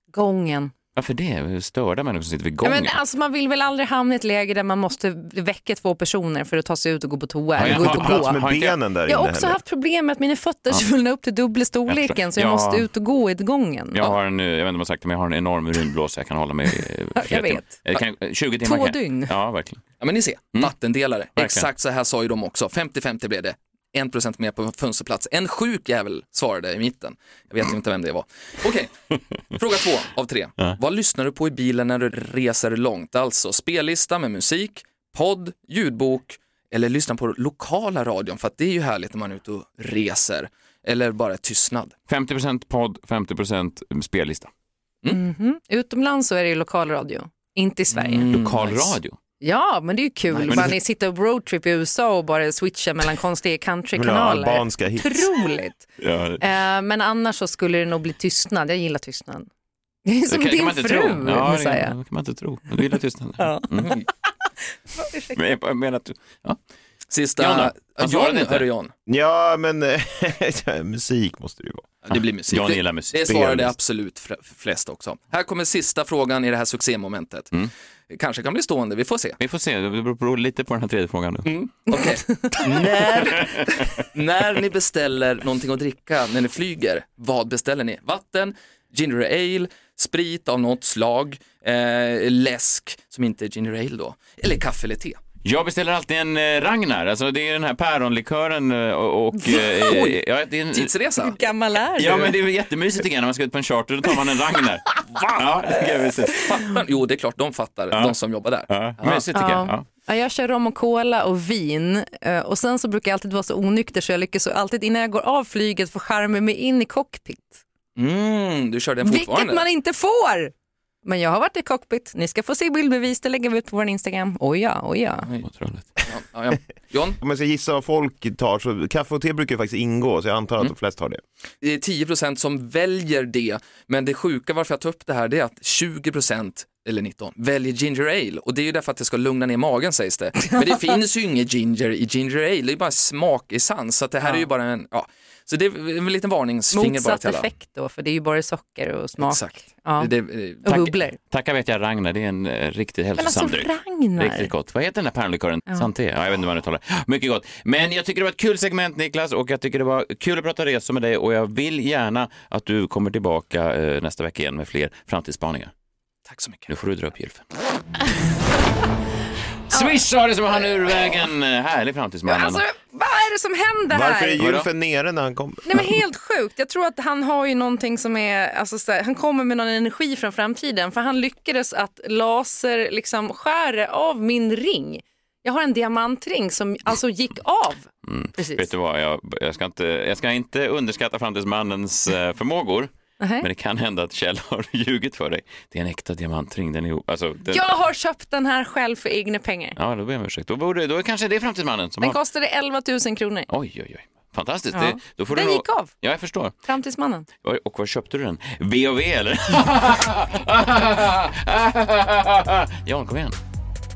Gången. Varför det? Störda människor som sitter vid Ja, gången. men, alltså, man vill väl aldrig hamna i ett läge där man måste väcka två personer för att ta sig ut och gå på toa Ja, eller jag gå ut har och plats gå. Plats med Har inte jag- benen där Jag har inne också heller. haft problem med att mina fötter är svullna upp till dubbla storleken så jag Ja. måste ut och gå i gången. Jag har en, eh, jag vet inte om jag har sagt det, men jag har en enorm urinblåsa. Jag kan hålla mig eh, flera Jag vet. timmar. Eh, Kan, eh, 20 timmar Två kan jag. dygn. Ja, verkligen. Ja men ni ser, Mm. vattendelare. Exakt så här sa ju de också. 50-50 blev det. 1% mer på fönsterplats. En sjuk jävel svarade i mitten. Jag vet inte vem det var. Okej, fråga två av tre. Vad lyssnar du på i bilen när du reser långt? Alltså spellista med musik, podd, ljudbok eller lyssna på lokala radion för att det är ju härligt när man är ute och reser. Eller bara tystnad. 50 podd, 50 spellista. Mhm. Utomlands så är det ju lokalradio, inte i Sverige. Lokal nice. radio. Ja, men det är ju kul. Mm. Men- bara ni sitter och roadtrip i USA och bara switchar mellan konstiga Vill ha countrykanaler. albanska hits. Otroligt. Ja. Eh, men annars så skulle det nog bli tystnad. Jag gillar tystnad. Det är som Det kan, kan din man inte fru, tro. Ja, det Messiah. kan det kan man inte tro. Men Du gillar tystnaden. Ja. Mm. Men jag menar att du... Ja. Sista... John då? Han svarade John, inte. hörru John. Ja, men eh, musik måste det ju vara. Ja, Det blir musik. John Det- gillar musik. Det svarade Spellist. absolut fl- flest också. Här kommer sista frågan i det här succémomentet. Mm. Kanske kan bli stående, vi får se. Vi får se, det beror- beror lite på den här tredje frågan nu. Okej. när, när ni beställer någonting att dricka när ni flyger, vad beställer ni? Vatten, ginger ale, sprit av något slag, eh, läsk som inte är ginger ale då, eller kaffe eller te. Jag beställer alltid en eh, Ragnar, alltså det är den här päronlikören eh, och... och eh, eh, ja, det är en, Tidsresa. gammal är du? ja men det är väl jättemysigt tycker jag när man ska ut på en charter, då tar man en Ragnar. Va? Ja, det tycker jag är mysigt. Fattar, jo, det är klart de fattar, de som jobbar där. Ja, mysigt tycker jag. Ja. Ja, jag kör rom och cola och vin eh, och sen så brukar jag alltid vara så onykter så jag lyckas så alltid innan jag går av flyget få charmen mig in i cockpit. Mm, du kör den fortfarande? Vilket man inte får! Men jag har varit i cockpit, ni ska få se bildbevis, det lägger vi ut på vår Instagram. Oj ja, oj ja. Otroligt. ja, ja. John, Om jag ska gissa vad folk tar, så kaffe och te brukar ju faktiskt ingå, så jag antar att Mm. de flesta har det. det är 10% eh, som väljer det, men det sjuka varför jag tar upp det här det är att 20% eller 19 väljer ginger ale och det är ju därför att det ska lugna ner magen sägs det. Men det finns ju ingen ginger i ginger ale, det är bara smakessens så att det här är ju bara en, ja. Så det är en liten varningsfinger bara Motsatt till alla. effekt då, för det är ju bara socker och smak. Exakt. Ja. Det, eh, det, Och bubblor. Tacka vet jag Ragnar, det är en eh, riktigt Men alltså hälsosam dryck. Ragnar, Riktigt gott. Vad heter den där pärnlikören? Santé? Ja, jag vet inte vad den uttalar. Mycket gott. Men jag tycker det var ett kul segment Niklas och jag tycker det var kul att prata resor med dig och jag vill gärna att du kommer tillbaka eh, nästa vecka igen med fler framtidsspaningar. tack så mycket. Nu får du dra upp gylfen. Swish sa det som han ur vägen. Härlig framtidsman. alltså vad är det som händer här? Varför är Vadå? gylfen nere när han kommer? Nej men helt sjukt. Jag tror att han har ju någonting som är, alltså, så här, han kommer med någon energi från framtiden för han lyckades att laser liksom skära av min ring. Jag har en diamantring som alltså gick av. Mm. Vet Precis. du vad, jag, jag, ska inte, jag ska inte underskatta framtidsmannens eh, förmågor. Nähä. Men det kan hända att Kjell har ljugit för dig. Det är en äkta diamantring. Den är, alltså, den, Jag har köpt den här själv för egna pengar. Ja, då ber jag om ursäkt. Då, borde, då är kanske det är framtidsmannen som Den har... kostade 11 000 kronor. Oj, oj, oj. Fantastiskt. Ja. Det, då får Den du gick av. Ja, jag förstår. Framtidsmannen. Oj, Och var köpte du den? VOV eller? Jan, kom igen.